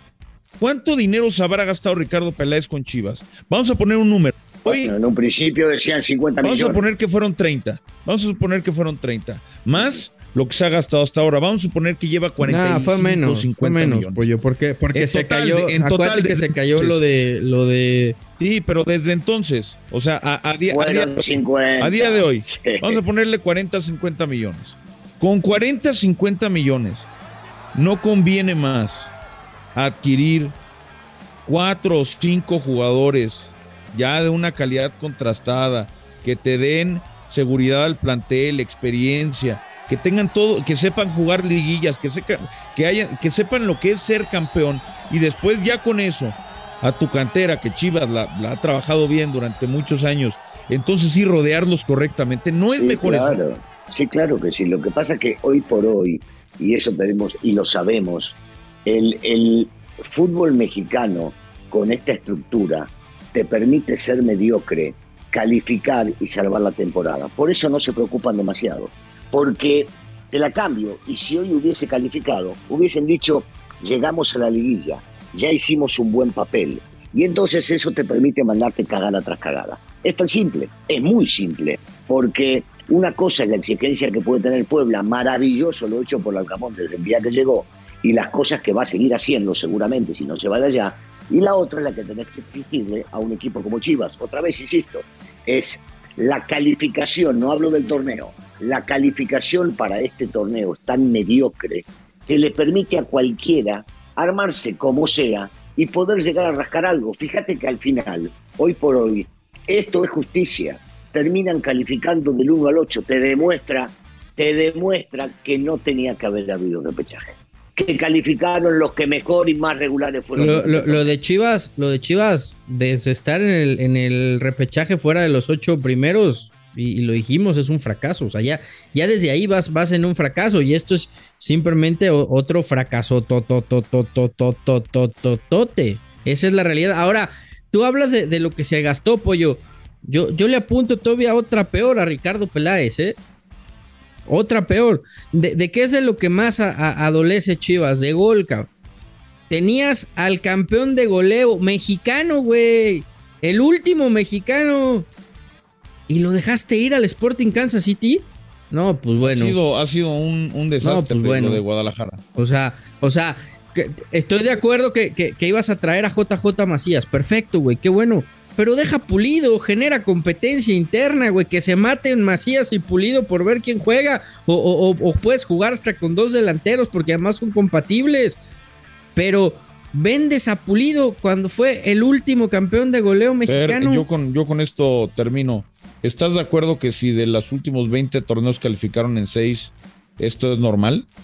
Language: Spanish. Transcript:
¿Cuánto dinero se habrá gastado Ricardo Peláez con Chivas? Vamos a poner un número en un principio decían 50 millones. Vamos a suponer que fueron 30. Vamos a suponer que fueron 30. Más lo que se ha gastado hasta ahora. Vamos a suponer que lleva 45 fue menos, 50 fue menos, millones. Pollo, porque, porque se cayó, en total que se cayó lo de lo de Sí, pero desde entonces, o sea, a, día, a, día, de hoy, vamos a ponerle 40, 50 millones. Con 40, 50 millones, no conviene más adquirir cuatro o cinco jugadores ya de una calidad contrastada, que te den seguridad al plantel, experiencia, que tengan todo, que sepan jugar liguillas, que, que, hayan, que sepan lo que es ser campeón y después ya con eso a tu cantera, que Chivas la, ha trabajado bien durante muchos años, entonces sí rodearlos correctamente, no es mejor claro. Sí, claro que sí. Lo que pasa es que hoy por hoy, y eso tenemos y lo sabemos, el, el fútbol mexicano con esta estructura te permite ser mediocre, calificar y salvar la temporada. Por eso no se preocupan demasiado, porque te la cambio y si hoy hubiese calificado, hubiesen dicho, llegamos a la liguilla, ya hicimos un buen papel. Y entonces eso te permite mandarte cagada tras cagada. Es tan simple, es muy simple, porque una cosa es la exigencia que puede tener Puebla, maravilloso lo hecho por Alcamón desde el día que llegó, y las cosas que va a seguir haciendo seguramente si no se va de allá, y la otra es la que tenés que exigirle a un equipo como Chivas. Otra vez, insisto, es la calificación, no hablo del torneo, la calificación para este torneo es tan mediocre que le permite a cualquiera armarse como sea y poder llegar a rascar algo. Fíjate que al final, hoy por hoy, esto es justicia. Terminan calificando del 1 al 8. Te demuestra, te demuestra que no tenía que haber habido repechaje. Que calificaron los que mejor y más regulares fueron. Lo, de Chivas, lo de Chivas, desde estar en el, en el repechaje fuera de los ocho primeros, y, lo dijimos, es un fracaso. O sea, ya, ya desde ahí vas, vas en un fracaso y esto es simplemente otro fracaso. Tote. Esa es la realidad. Ahora, tú hablas de, lo que se gastó, pollo. Yo, yo le apunto todavía otra peor a Ricardo Peláez, ¿eh? Otra peor. ¿De, qué es de lo que más adolece Chivas? De gol, cabrón. Tenías al campeón de goleo mexicano, güey. El último mexicano y lo dejaste ir al Sporting Kansas City. No, pues bueno. Ha sido, ha sido un, desastre pues lo de Guadalajara. O sea, o sea, estoy de acuerdo que, ibas a traer a JJ Macías. Perfecto, güey, qué bueno. Pero deja pulido, genera competencia interna, güey, que se maten Macías y pulido por ver quién juega. O, o puedes jugar hasta con dos delanteros porque además son compatibles. Pero vendes a Pulido cuando fue el último campeón de goleo mexicano. yo, con, yo con esto termino. ¿Estás de acuerdo que si de los últimos 20 torneos calificaron en 6, esto es normal?